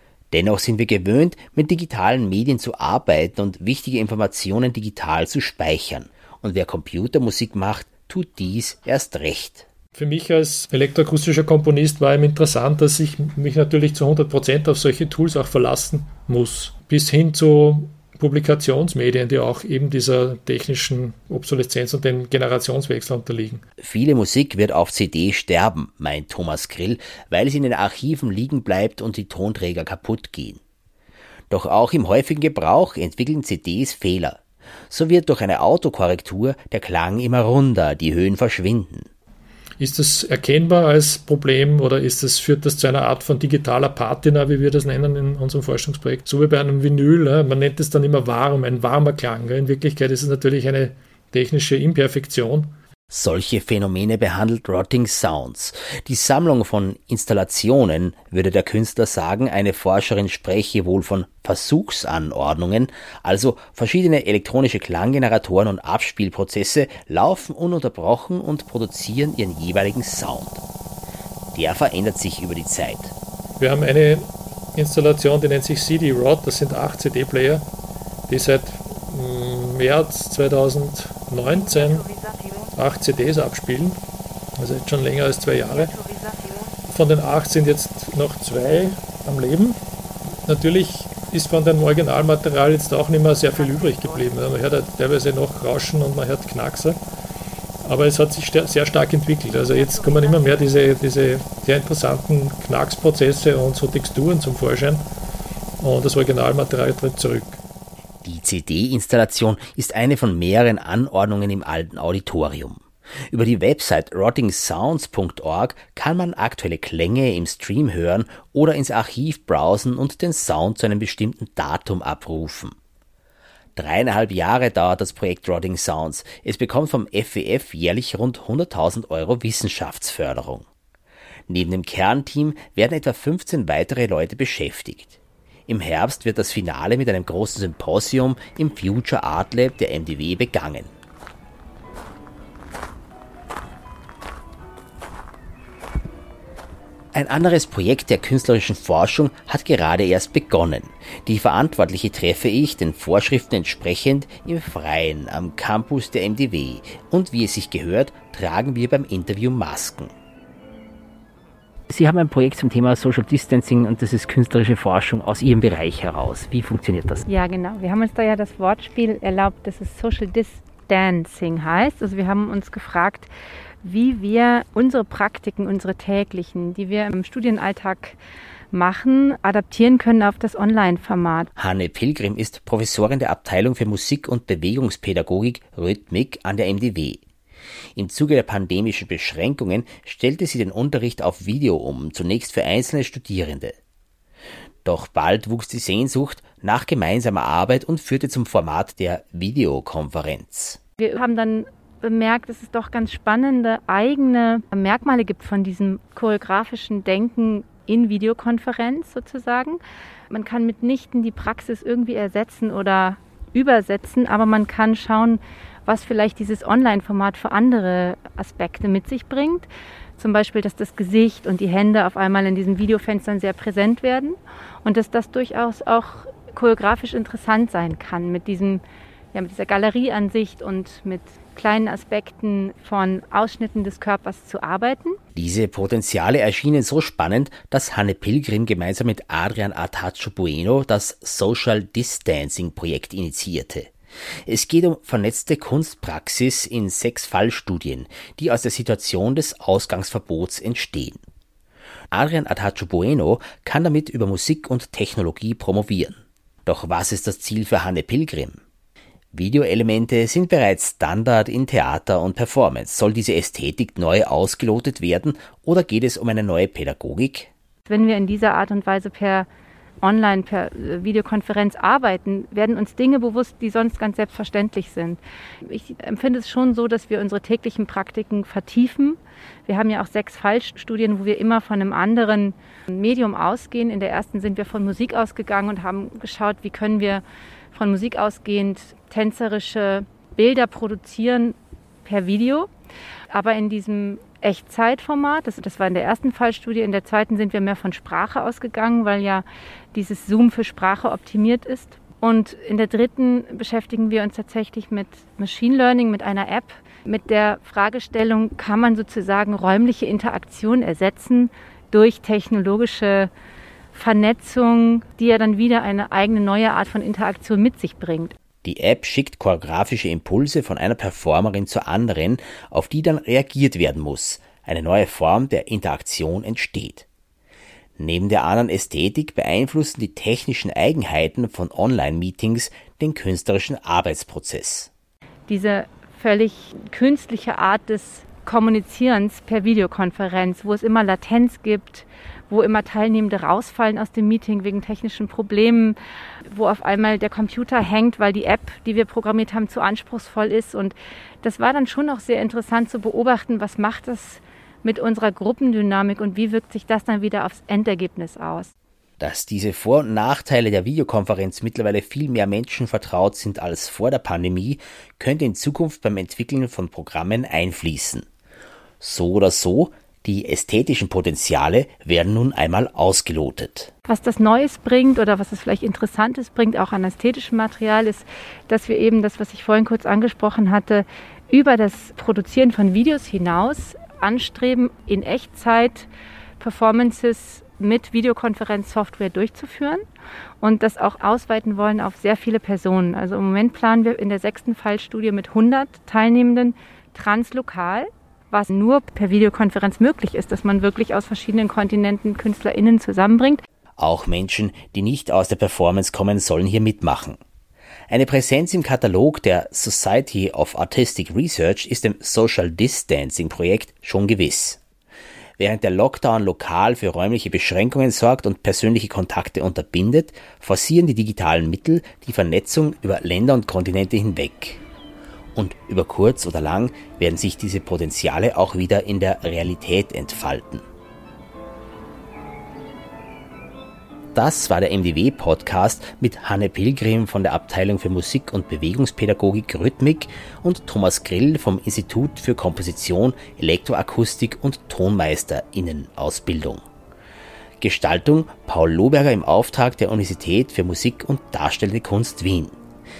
Dennoch sind wir gewöhnt, mit digitalen Medien zu arbeiten und wichtige Informationen digital zu speichern. Und wer Computermusik macht, tut dies erst recht. Für mich als elektroakustischer Komponist war ihm interessant, dass ich mich natürlich zu 100 Prozent auf solche Tools auch verlassen muss. Bis hin zu Publikationsmedien, die auch eben dieser technischen Obsoleszenz und dem Generationswechsel unterliegen. Viele Musik wird auf CD sterben, meint Thomas Grill, weil sie in den Archiven liegen bleibt und die Tonträger kaputt gehen. Doch auch im häufigen Gebrauch entwickeln CDs Fehler. So wird durch eine Autokorrektur der Klang immer runder, die Höhen verschwinden. Ist das erkennbar als Problem oder ist das, führt das zu einer Art von digitaler Patina, wie wir das nennen in unserem Forschungsprojekt? So wie bei einem Vinyl, man nennt es dann immer warm, ein warmer Klang. In Wirklichkeit ist es natürlich eine technische Imperfektion. Solche Phänomene behandelt Rotting Sounds. Die Sammlung von Installationen, würde der Künstler sagen, eine Forscherin spreche wohl von Versuchsanordnungen, also verschiedene elektronische Klanggeneratoren und Abspielprozesse laufen ununterbrochen und produzieren ihren jeweiligen Sound. Der verändert sich über die Zeit. Wir haben eine Installation, die nennt sich CD-Rod, das sind acht CD-Player, die seit mm, März 2000 19 8 CDs abspielen, also jetzt schon länger als zwei Jahre. Von den acht sind jetzt noch zwei am Leben. Natürlich ist von dem Originalmaterial jetzt auch nicht mehr sehr viel übrig geblieben. Man hört teilweise noch Rauschen und man hört Knackser. Aber es hat sich sehr stark entwickelt. Also jetzt kommen immer mehr diese, diese sehr interessanten Knacksprozesse und so Texturen zum Vorschein. Und das Originalmaterial tritt zurück. Die CD-Installation ist eine von mehreren Anordnungen im alten Auditorium. Über die Website rottingsounds.org kann man aktuelle Klänge im Stream hören oder ins Archiv browsen und den Sound zu einem bestimmten Datum abrufen. Dreieinhalb Jahre dauert das Projekt Rotting Sounds. Es bekommt vom FWF jährlich rund 100.000 Euro Wissenschaftsförderung. Neben dem Kernteam werden etwa 15 weitere Leute beschäftigt. Im Herbst wird das Finale mit einem großen Symposium im Future Art Lab der MDW begangen. Ein anderes Projekt der künstlerischen Forschung hat gerade erst begonnen. Die Verantwortliche treffe ich den Vorschriften entsprechend im Freien am Campus der MDW und wie es sich gehört, tragen wir beim Interview Masken. Sie haben ein Projekt zum Thema Social Distancing und das ist künstlerische Forschung aus Ihrem Bereich heraus. Wie funktioniert das? Ja, genau. Wir haben uns da ja das Wortspiel erlaubt, dass es Social Distancing heißt. Also wir haben uns gefragt, wie wir unsere Praktiken, unsere täglichen, die wir im Studienalltag machen, adaptieren können auf das Online-Format. Hanne Pilgrim ist Professorin der Abteilung für Musik- und Bewegungspädagogik Rhythmik an der MDW. Im Zuge der pandemischen Beschränkungen stellte sie den Unterricht auf Video um, zunächst für einzelne Studierende. Doch bald wuchs die Sehnsucht nach gemeinsamer Arbeit und führte zum Format der Videokonferenz. Wir haben dann bemerkt, dass es doch ganz spannende eigene Merkmale gibt von diesem choreografischen Denken in Videokonferenz sozusagen. Man kann mitnichten die Praxis irgendwie ersetzen oder übersetzen, aber man kann schauen, was vielleicht dieses Online-Format für andere Aspekte mit sich bringt. Zum Beispiel, dass das Gesicht und die Hände auf einmal in diesen Videofenstern sehr präsent werden und dass das durchaus auch choreografisch interessant sein kann mit, diesem, ja, mit dieser Galerieansicht und mit kleinen Aspekten von Ausschnitten des Körpers zu arbeiten. Diese Potenziale erschienen so spannend, dass Hanne Pilgrim gemeinsam mit Adrian Artacho Bueno das Social Distancing Projekt initiierte. Es geht um vernetzte Kunstpraxis in sechs Fallstudien, die aus der Situation des Ausgangsverbots entstehen. Adrian Atacho Bueno kann damit über Musik und Technologie promovieren. Doch was ist das Ziel für Hanne Pilgrim? Videoelemente sind bereits Standard in Theater und Performance. Soll diese Ästhetik neu ausgelotet werden oder geht es um eine neue Pädagogik? Wenn wir in dieser Art und Weise per online per äh, Videokonferenz arbeiten, werden uns Dinge bewusst, die sonst ganz selbstverständlich sind. Ich empfinde es schon so, dass wir unsere täglichen Praktiken vertiefen. Wir haben ja auch sechs Fallstudien, wo wir immer von einem anderen Medium ausgehen. In der ersten sind wir von Musik ausgegangen und haben geschaut, wie können wir von Musik ausgehend tänzerische Bilder produzieren per Video. Aber in diesem Echtzeitformat. Das, das war in der ersten Fallstudie. In der zweiten sind wir mehr von Sprache ausgegangen, weil ja dieses Zoom für Sprache optimiert ist. Und in der dritten beschäftigen wir uns tatsächlich mit Machine Learning, mit einer App, mit der Fragestellung, kann man sozusagen räumliche Interaktion ersetzen durch technologische Vernetzung, die ja dann wieder eine eigene neue Art von Interaktion mit sich bringt. Die App schickt choreografische Impulse von einer Performerin zur anderen, auf die dann reagiert werden muss. Eine neue Form der Interaktion entsteht. Neben der anderen Ästhetik beeinflussen die technischen Eigenheiten von Online-Meetings den künstlerischen Arbeitsprozess. Diese völlig künstliche Art des Kommunizierens per Videokonferenz, wo es immer Latenz gibt, wo immer Teilnehmende rausfallen aus dem Meeting wegen technischen Problemen, wo auf einmal der Computer hängt, weil die App, die wir programmiert haben, zu anspruchsvoll ist. Und das war dann schon auch sehr interessant zu beobachten, was macht das mit unserer Gruppendynamik und wie wirkt sich das dann wieder aufs Endergebnis aus. Dass diese Vor- und Nachteile der Videokonferenz mittlerweile viel mehr Menschen vertraut sind als vor der Pandemie, könnte in Zukunft beim Entwickeln von Programmen einfließen. So oder so, Die ästhetischen Potenziale werden nun einmal ausgelotet. Was das Neues bringt oder was es vielleicht Interessantes bringt, auch an ästhetischem Material, ist, dass wir eben das, was ich vorhin kurz angesprochen hatte, über das Produzieren von Videos hinaus anstreben, in Echtzeit Performances mit Videokonferenzsoftware durchzuführen und das auch ausweiten wollen auf sehr viele Personen. Also im Moment planen wir in der sechsten Fallstudie mit 100 Teilnehmenden translokal, was nur per Videokonferenz möglich ist, dass man wirklich aus verschiedenen Kontinenten KünstlerInnen zusammenbringt. Auch Menschen, die nicht aus der Performance kommen, sollen hier mitmachen. Eine Präsenz im Katalog der Society of Artistic Research ist dem Social Distancing Projekt schon gewiss. Während der Lockdown lokal für räumliche Beschränkungen sorgt und persönliche Kontakte unterbindet, forcieren die digitalen Mittel die Vernetzung über Länder und Kontinente hinweg. Und über kurz oder lang werden sich diese Potenziale auch wieder in der Realität entfalten. Das war der MDW-Podcast mit Hanne Pilgrim von der Abteilung für Musik- und Bewegungspädagogik Rhythmik und Thomas Grill vom Institut für Komposition, Elektroakustik und Tonmeisterinnen-Ausbildung. Gestaltung Paul Lohberger im Auftrag der Universität für Musik und Darstellende Kunst Wien.